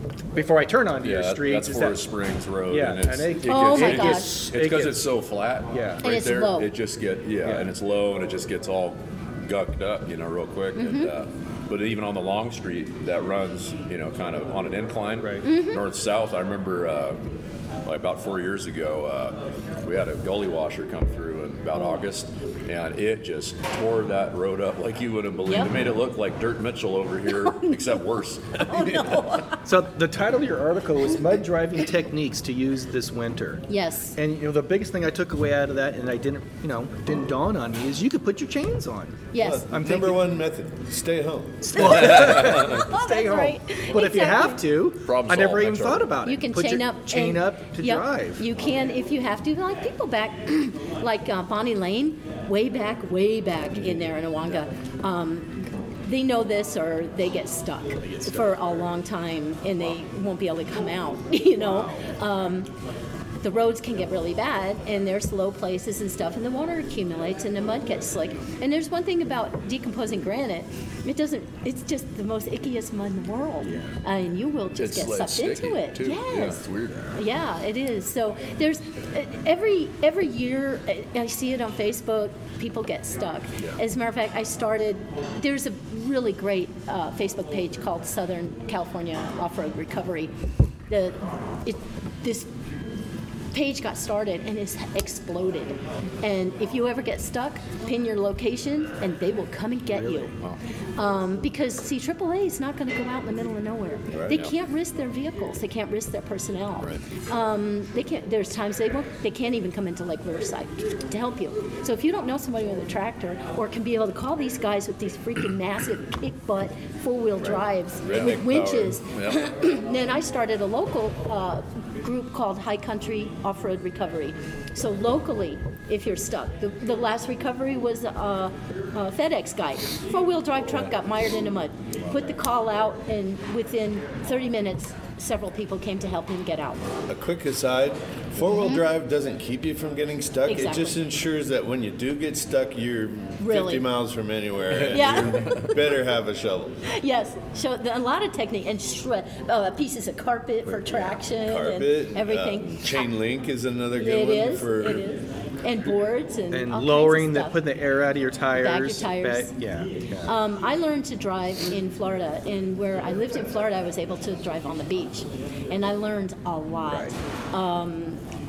Before I turn onto Yeah, your that- street, that's is Forest that- Springs Road. Yeah, and it's, and it- it Oh gets- my it gets- gosh. It's It because gets- it's so flat. Yeah. And right it's there, low. It just get yeah, Yeah. and it's low, and it just gets all gucked up, you know, real quick. And, Mm-hmm. uh, but even on the long street that runs, you know, kind of on an incline, Right. Mm-hmm. north south. I remember. Uh, like about four years ago, uh, we had a gully washer come through in about August, and it just tore that road up like you wouldn't believe. Yep. Oh, It made it look like Dirt Mitchell over here, except worse. So the title of your article was "Mud Driving Techniques to Use This Winter." Yes. And you know the biggest thing I took away out of that, and I didn't, you know, didn't dawn on me is you could put your chains on. Yes. I'm number thinking- one method: stay home. oh, Stay that's home. right. But if you have Exactly. to, Problem I never solved, even that's thought right. about it. You can Put your chain up. Chain and- up to Yep. drive. You can if you have to. Like people back, like uh, Bonnie Lane, way back, way back in there in Awanga, um, they know this or they get stuck for a long time and they won't be able to come out. You know, um, the roads can get really bad and there's low places and stuff and the water accumulates and the mud gets slick. And there's one thing about decomposing granite. It doesn't. It's just the most ickiest mud in the world, and you will just get like, sucked sticky, into it. too. Yes, Yeah, it's weird. yeah, it is. So there's uh, every every year I- I see it on Facebook. People get stuck. As a matter of fact, I started. There's a really great uh, Facebook page called Southern California Off-Road Recovery. The it this page got started and it's exploded. And if you ever get stuck, pin your location and they will come and get you. Um, because see, AAA is not going to go out in the middle of nowhere. they can't risk their vehicles. They can't risk their personnel. Um, they can't. There's times they won't. They can't even come into Lake Riverside to help you. So if you don't know somebody with a tractor or can be able to call these guys with these freaking massive kick butt four wheel drives with Redneck winches, power. Yeah. then I started a local uh, group called High Country Off Road Recovery. So locally, if you're stuck, the, the last recovery was a, a FedEx guy. Four wheel drive truck got mired in the mud. Put the call out, and within 30 minutes, several people came to help him get out. A quick aside: four-wheel drive doesn't keep you from getting stuck. Mm-hmm. Exactly. It just ensures that when you do get stuck, you're Really. 50 miles from anywhere. and Yeah. you better have a shovel. Yes, so the, a lot of technique and shred, uh, pieces of carpet for traction Carpet, and uh, everything. chain link is another it good one is, for it is, and boards and and all kinds of lowering the stuff. putting the air out of your tires. tires. back- yeah. yeah. Um, I learned to drive in Florida, and where I lived in Florida, I was able to drive on the beach, and I learned a lot. Um,